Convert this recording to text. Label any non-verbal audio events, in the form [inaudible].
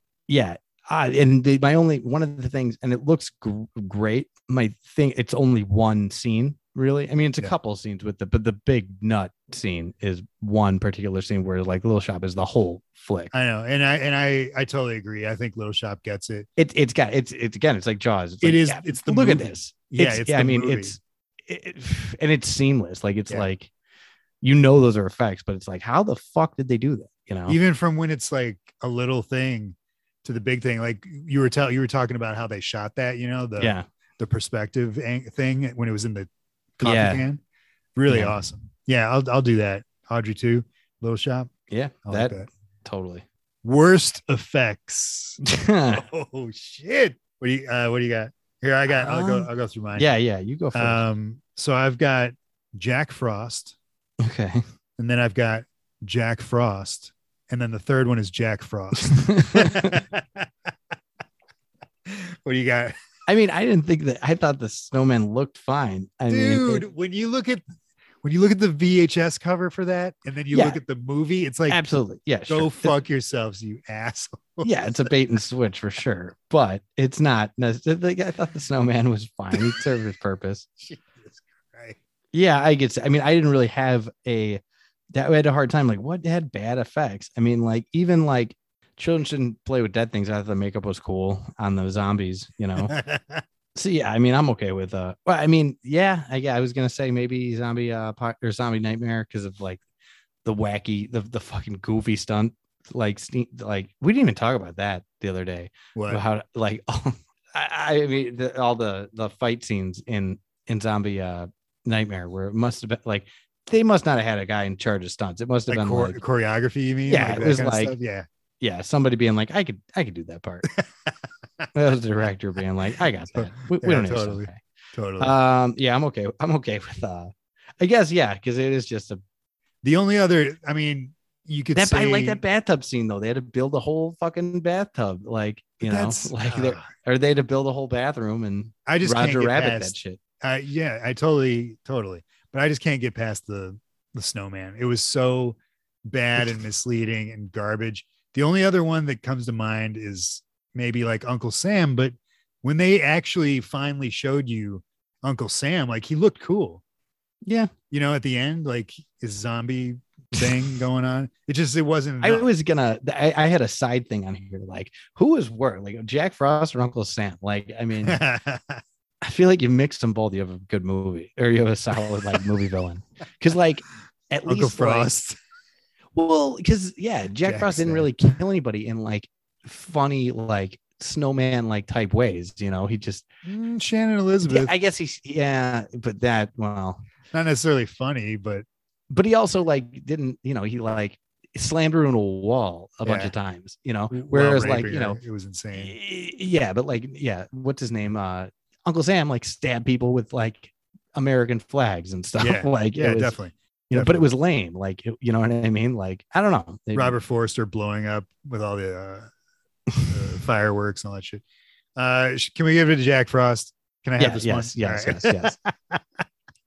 yeah uh, and the, my only one of the things and it looks gr- great my thing it's only one scene really i mean it's a Yeah. couple scenes with the but the big nut scene is one particular scene where like little shop is the whole flick I know, and I and I I totally agree. I think Little Shop gets it. it, it's got it's it's again it's like jaws it's It like, is- yeah, it's the look movie. at this Yeah, it's, it's, yeah the i mean movie. it's it, [sighs] it- and it's seamless like it's Yeah. like you know those are effects but it's like how the fuck did they do that you know even from when it's like a little thing to the big thing. Like you were telling, you were talking about how they shot that. You know, the yeah the perspective ang- thing when it was in the coffee Yeah. can. Really Yeah. awesome. Yeah, I'll I'll do that. Audrey too. Little Shop. yeah I that, like that. totally [laughs] Worst effects. yeah oh shit. What do you uh, What do you got? Here I got. I'll go. Um, I'll go through mine. yeah you go first Um. So I've got Jack Frost. [laughs] okay and then I've got Jack Frost, and then the third one is Jack [laughs] Frost. what do you got, I mean, I didn't think that. I thought the snowman looked fine. I mean, dude? it- when you look at when you look at the VHS cover for that, and then you Yeah. look at the movie, it's like absolutely, yeah, go sure. fuck yourselves, you asshole. yeah, it's a bait and switch for sure, but it's not. necess- Like, I thought the snowman was fine. It served its purpose. Jesus Christ. Yeah, I get. I mean, I didn't really have a. That we had a hard time. Like, what had bad effects? I mean, like even like children shouldn't play with dead things. I thought the makeup was cool on the zombies. [laughs] You know. So yeah, I mean, I'm okay with uh. Well, I mean, yeah, I yeah, I was gonna say maybe zombie uh po- or zombie nightmare because of like the wacky, the the fucking goofy stunt. Like, sne- like we didn't even talk about that the other day. what? about How like [laughs] I, I mean, the, all the the fight scenes in in zombie uh nightmare where it must have been like they must not have had a guy in charge of stunts. It must have Like been chor- like, choreography, you mean? Yeah, like it that was kind of like- stuff? yeah, yeah, somebody being like, I could, I could do that [laughs] part. that was the director being like, I got that. We, we Yeah, don't need a stunt totally. guy." totally. Um, yeah, I'm okay. I'm okay with. uh I guess yeah, because it is just a the only other, I mean, you could that. say I like that bathtub scene though. They had to build a whole fucking bathtub, like you know, that's- [laughs] like uh, they're or they had to build a whole bathroom and I just can't Roger get Rabbit past. that shit. I yeah, I totally, totally. But I just can't get past the the snowman. It was so bad and misleading and garbage. The only other one that comes to mind is maybe like Uncle Sam, but when they actually finally showed you Uncle Sam, like he looked cool. Yeah, You know, at the end, like his zombie [laughs] thing going on. It just it wasn't. I [laughs] enough. was gonna. I, I had a side thing on here, like who is worse, like Jack Frost or Uncle Sam? Like, [laughs] I mean, I feel like you mix them both. You have a good movie, or you have a solid like movie villain. Because like at Uncle least like, Frost. Well, because yeah, Jack Jack Frost didn't said. really kill anybody in like funny, like snowman like type ways. You know, [laughs] he just Mm, Shannon yeah, Elizabeth, I guess he's yeah, but that well, not necessarily funny, but but he also like didn't, you know, he like slammed her into a wall a bunch Yeah. of times, you know. while Whereas like, raping you her, know, it was insane. y- yeah, but like, yeah, what's his name? Uh Uncle Sam like stabbed people with like American flags and [laughs] stuff. Yeah, like Yeah, it was, definitely. you know, but it was lame. Like it- you know what I mean? Like, I don't know. It- Robert Forster blowing up with all the uh, [laughs] uh, fireworks and all that shit. Uh, sh- can we give it to Jack Frost? Can I have yeah, this yes, one? yes, All right. yes, yes,